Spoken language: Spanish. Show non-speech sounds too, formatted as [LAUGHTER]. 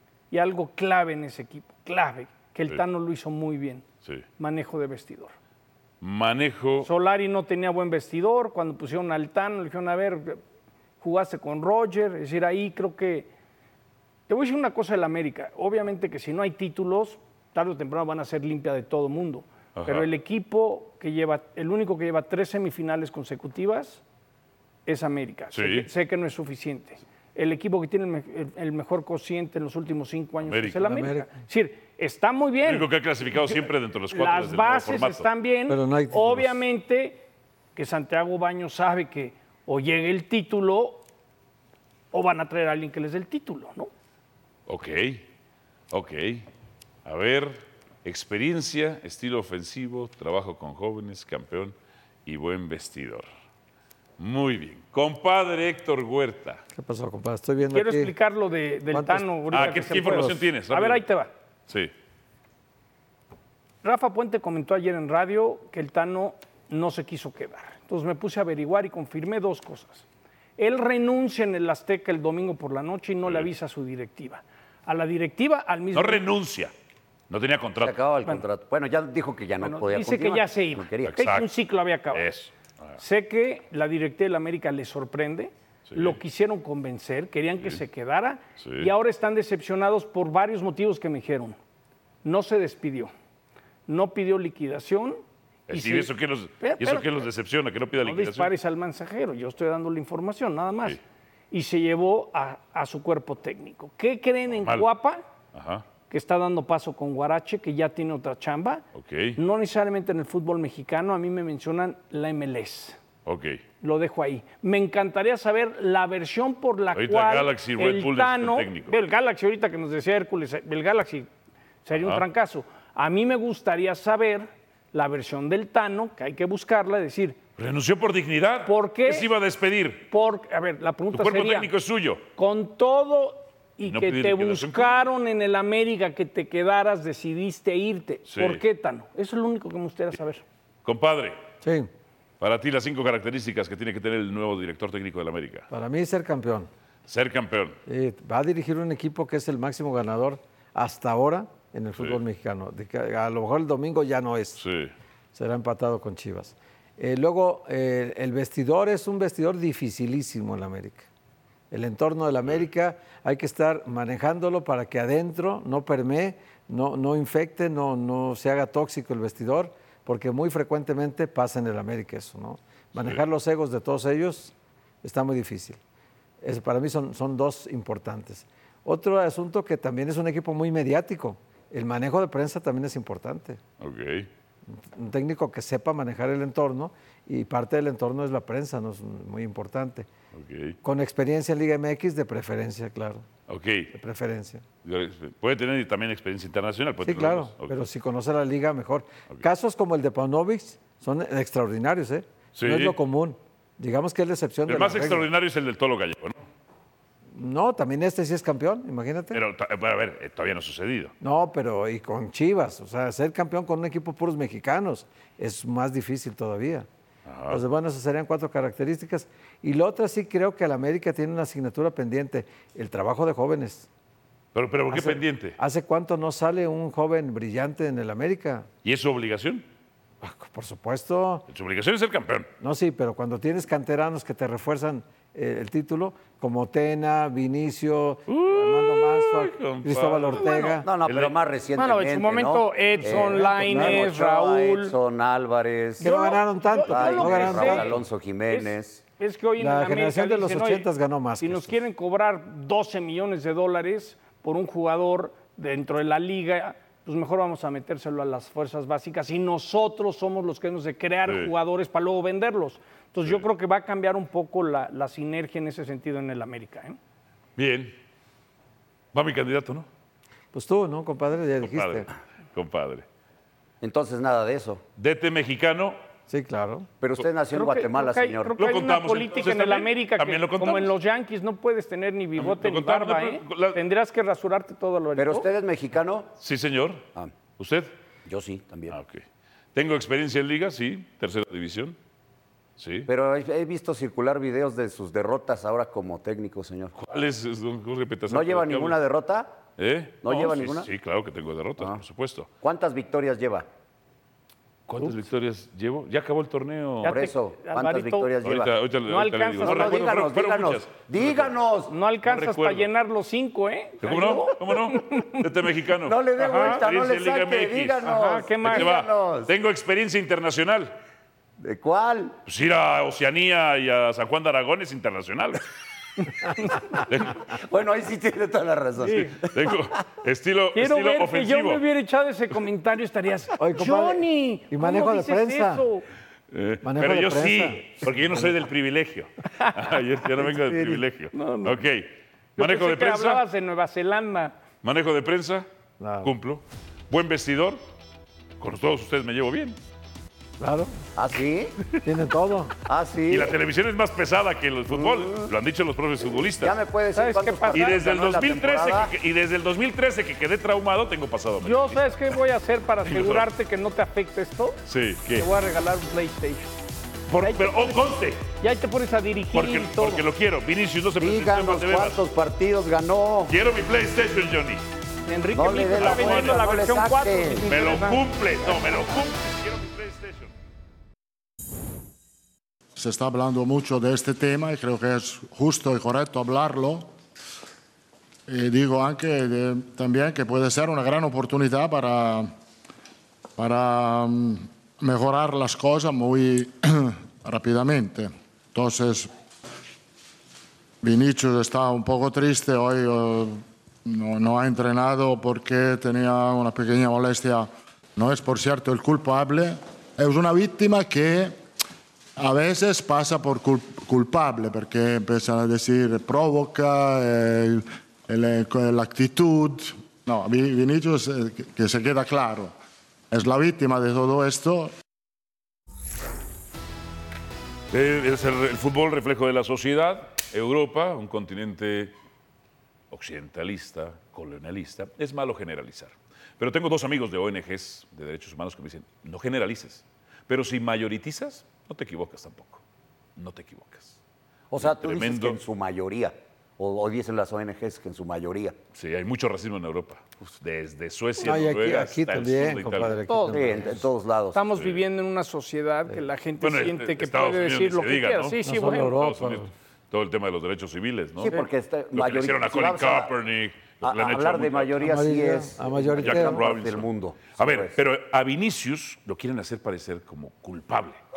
y algo clave en ese equipo, clave, que el Sí. Tano lo hizo muy bien, Sí. manejo de vestidor. Manejo. Solari no tenía buen vestidor, cuando pusieron al Tano, le dijeron, a ver, jugaste con Roger, es decir, ahí creo que... Te voy a decir una cosa del América, obviamente que si no hay títulos, tarde o temprano van a ser limpia de todo mundo, Ajá. pero el equipo que lleva, el único que lleva tres semifinales consecutivas es América. Sé, Sí. que, sé que no es suficiente. El equipo que tiene el, me- el- el mejor cociente en los últimos cinco años es América. el América. Es decir, está muy bien. el único que ha clasificado siempre dentro de los cuatro. desde Las el nuevo bases formato. están bien. Pero no hay títulos. Obviamente que Santiago Baños sabe que o llegue el título o van a traer a alguien que les dé el título, ¿no? Ok. Ok. A ver. Experiencia, estilo ofensivo, trabajo con jóvenes, campeón y buen vestidor. Muy bien. Compadre Héctor Huerta. ¿Qué pasó, compadre? Estoy viendo Quiero aquí. explicar lo de, del ¿Cuántos- Tano. ahorita Ah, que ¿qué, se qué fue. información tienes? A ver, Rápido. ahí te va. Sí. Rafa Puente comentó ayer en radio que el Tano no se quiso quedar. Entonces me puse a averiguar y confirmé dos cosas. Él renuncia en el Azteca el domingo por la noche y no le avisa a su directiva. A la directiva, al mismo No renuncia. No tenía Se contrato. acababa el contrato. Bueno, ya dijo que ya no Bueno, podía dice que ya continuar, se iba. no quería. Que Exacto. un ciclo había acabado. Eso. Sé que la directiva de la América le sorprende. Sí. Lo quisieron convencer, querían que se quedara Sí. y ahora están decepcionados por varios motivos que me dijeron. No se despidió, no pidió liquidación. ¿Y, se- eso qué los, Pero- y eso pero- qué los decepciona? Que no pida no liquidación. dispares al mensajero, yo estoy dando la información, nada más. Sí. Y se llevó a, a su cuerpo técnico. ¿Qué creen Normal. en Guapa? Ajá. Que está dando paso con Guarache, que ya tiene otra chamba. Ok. No necesariamente en el fútbol mexicano, a mí me mencionan la E MLS. Ok. Lo dejo ahí. Me encantaría saber la versión por la Ahorita cual Galaxy Red el Bull es el Tano, técnico. el Galaxy ahorita que nos decía Hércules, el Galaxy sería Ajá. un trancazo. A mí me gustaría saber la versión del Tano, que hay que buscarla, decir, Renunció por dignidad. ¿Por qué? se iba a despedir? por, a ver, la Tu pregunta cuerpo sería, técnico es suyo. con todo y No que pedir te liquidación. buscaron en el América que te quedaras, decidiste irte. Sí. ¿Por qué Tano? Eso es lo único que me gustaría saber. Compadre, Sí, para ti las cinco características que tiene que tener el nuevo director técnico del América. para mí ser campeón. Ser campeón. Eh, va a dirigir un equipo que es el máximo ganador hasta ahora en el fútbol mexicano. De que a lo mejor el domingo ya no es. Sí. será empatado con Chivas. Eh, luego, eh, el vestidor es un vestidor dificilísimo en la América. El entorno de la América hay que estar manejándolo para que adentro no permee, no, no infecte, no, no se haga tóxico el vestidor, porque muy frecuentemente pasa en el América eso, ¿no? Manejar los egos de todos ellos está muy difícil. Es- para mí son, son dos importantes. Otro asunto que también es un equipo muy mediático, el manejo de prensa también es importante Ok. un técnico que sepa manejar el entorno y parte del entorno es la prensa, ¿no? es muy importante. Ok. Con experiencia en Liga MX de preferencia, claro, Ok. de preferencia. Puede tener también experiencia internacional. puede Sí, tener claro, ambas. Pues Ok. pero si conoce la liga mejor. Casos como el de Panovic son extraordinarios, ¿eh? Sí. No es lo común. Digamos que es la excepción El de más la regla. extraordinario es el del Tolo Gallego, ¿no? No, también este sí es campeón, imagínate. Pero, ta- bueno, a ver, eh, todavía no ha sucedido. No, pero y con Chivas, o sea, ser campeón con un equipo puros mexicanos es más difícil todavía. Entonces, bueno, esas serían cuatro características. Y la otra sí creo que la América tiene una asignatura pendiente, el trabajo de jóvenes. Pero, pero ¿por qué Hace- pendiente? ¿Hace cuánto no sale un joven brillante en el América? ¿Y es su obligación? Ah, Por supuesto. Su obligación es ser campeón. No, sí, pero cuando tienes canteranos que te refuerzan eh, el título, como Tena, Vinicio, Armando Manso, compadre. Cristóbal Ortega. No, no, El pero de- más recientemente. Bueno, en su momento, ¿no? Eh, Edson, claro, Lainez, Ochoa, Raúl. Edson Álvarez. Que no ganaron tanto, Ay, no Raúl ganaron tanto. Alonso Jiménez. Es, es que hoy en La el América generación de los dicen, "Oye, 80s ganó más Si que nos estos". quieren cobrar 12 millones de dólares por un jugador dentro de la liga, pues mejor vamos a metérselo a las fuerzas básicas y nosotros somos los que nos de crear Sí. jugadores para luego venderlos. Entonces yo creo que va a cambiar un poco la, la sinergia en ese sentido en el América. ¿eh? Bien. Va mi candidato, ¿no? Pues tú, ¿no, compadre? Ya dijiste. Compadre. Compadre. Entonces, nada de eso. DT mexicano. Sí, claro. Pero usted nació en Creo que- Guatemala, creo que hay- señor. creo que Lo hay contamos, una política entonces, en el también. América También lo que, contamos. como en los Yankees, no puedes tener ni bigote ni contamos, barba. no, ¿eh? pero la- Tendrás que rasurarte todo lo Pero usted es mexicano. Sí, señor. Ah. ¿Usted? Yo sí, también. Ah, ok. Tengo experiencia en liga, sí. Tercera división. Sí. Pero he, he visto circular videos de sus derrotas ahora como técnico, señor. ¿Cuál es, es, don Jorge Petazato? ¿No lleva ¿De qué ninguna hablas? derrota? ¿Eh? ¿No lleva sí, ninguna? Ah. Sí, claro que tengo derrotas, por supuesto. ¿Cuántas victorias lleva? ¿Cuántas victorias llevo? Ya acabó el torneo. Ya Por te- eso, ¿cuántas Alvarito, victorias lleva? Ahorita, ahorita, No ahorita le digo. alcanzas, No, no, recuerdo, díganos, fueron díganos. muchas. Díganos. No alcanzas para recuerdo. llenar los cinco, ¿eh? ¿Cómo no? ¿Cómo [LAUGHS] no? DT mexicano. No le dé Ajá. vuelta, no le Experiencia en saque. Liga MX. Díganos. Ajá, ¿qué más? Ahí te va. Díganos. Tengo experiencia internacional. ¿De cuál? Pues ir a Oceanía y a San Juan de Aragón es internacional. Bueno, ahí sí tiene toda la razón. [LAUGHS] Tengo estilo, Quiero estilo ver que yo ofensivo. me hubiera echado ese comentario, estarías. Oye, compadre, Johnny, y manejo ¿cómo de dices prensa. eso?" Eh, Manejo Pero de yo prensa. sí, porque yo no soy del privilegio. [LAUGHS] Ah, yo, yo no vengo del privilegio. Ok. Yo Manejo pensé de que prensa. hablabas de Nueva Zelanda. Manejo de prensa. Claro. Cumplo. Buen vestidor. Con todos ustedes me llevo bien. Claro, ¿Ah, sí? tienen todo. ¿Ah, sí? Y la televisión es más pesada que el fútbol, lo han dicho los propios futbolistas. Ya me puede decir ¿Sabes cuántos qué pasa? Y partidos desde, el ganó en la 2013 temporada. que, y desde el 2013 que quedé traumado, tengo pasado. amarillo. Yo, ¿sabes qué voy a hacer para asegurarte que no te afecte esto? Sí, ¿qué? Te voy a regalar un PlayStation. Por- pero, oh, conste, Y ahí te pones a dirigir porque, y todo. porque lo quiero. Vinicius no se presentó en Díganos Valdebebas. cuántos partidos ganó. Quiero mi PlayStation, Johnny. Enrique No no le dé la está vendiendo vuelta, la no le versión saque. 4. sin Me lo internet. cumple. No, me lo cumple. Quiero mi PlayStation. Se está hablando mucho de este tema y creo que es justo y correcto hablarlo. Y digo aunque de- también que puede ser una gran oportunidad para, para mm, mejorar las cosas muy [CLEARS THROAT] rápidamente. Entonces, Vinicius está un poco triste hoy, eh, no, no ha entrenado porque tenía una pequeña molestia. No es, por cierto, el culpable, es una víctima que a veces pasa por cul- culpable porque empiezan a decir provoca eh, el- el- la actitud. No, Vi- Vinicius, eh, que- que se queda claro, es la víctima de todo esto Eh, Es el, el fútbol reflejo de la sociedad. Europa, un continente occidentalista, colonialista, es malo generalizar. Pero tengo dos amigos de ONGs de derechos humanos que me dicen, no generalices, pero si mayoritizas, no te equivocas tampoco. No te equivocas. O sea, tú dices Tremendo. que en su mayoría. O, o dicen las ONGs que en su mayoría. Sí, hay mucho racismo en Europa. Desde Suecia, No, y aquí, Noruega, aquí hasta el sur también, de compadre. Italia. aquí Todo. Sí, también. en, en todos lados. Estamos viviendo en una sociedad que la gente Bueno, siente eh, que Estados puede Unidos decir ni lo se que diga, quiera. ¿no? Sí, sí, No solo bueno. Europa. Estados Unidos. Todo el tema de los derechos civiles, ¿no? Sí, porque este, lo que le hicieron a mayorita- Colin si vamos a- Kaepernick, lo A- que Pues le han a hecho hablar de muchas- mayoría sí mayoría, es. a mayoritero. en gran Jack parte Robinson. del mundo. A ver, Sí, pues. pero a Vinicius lo quieren hacer parecer como culpable.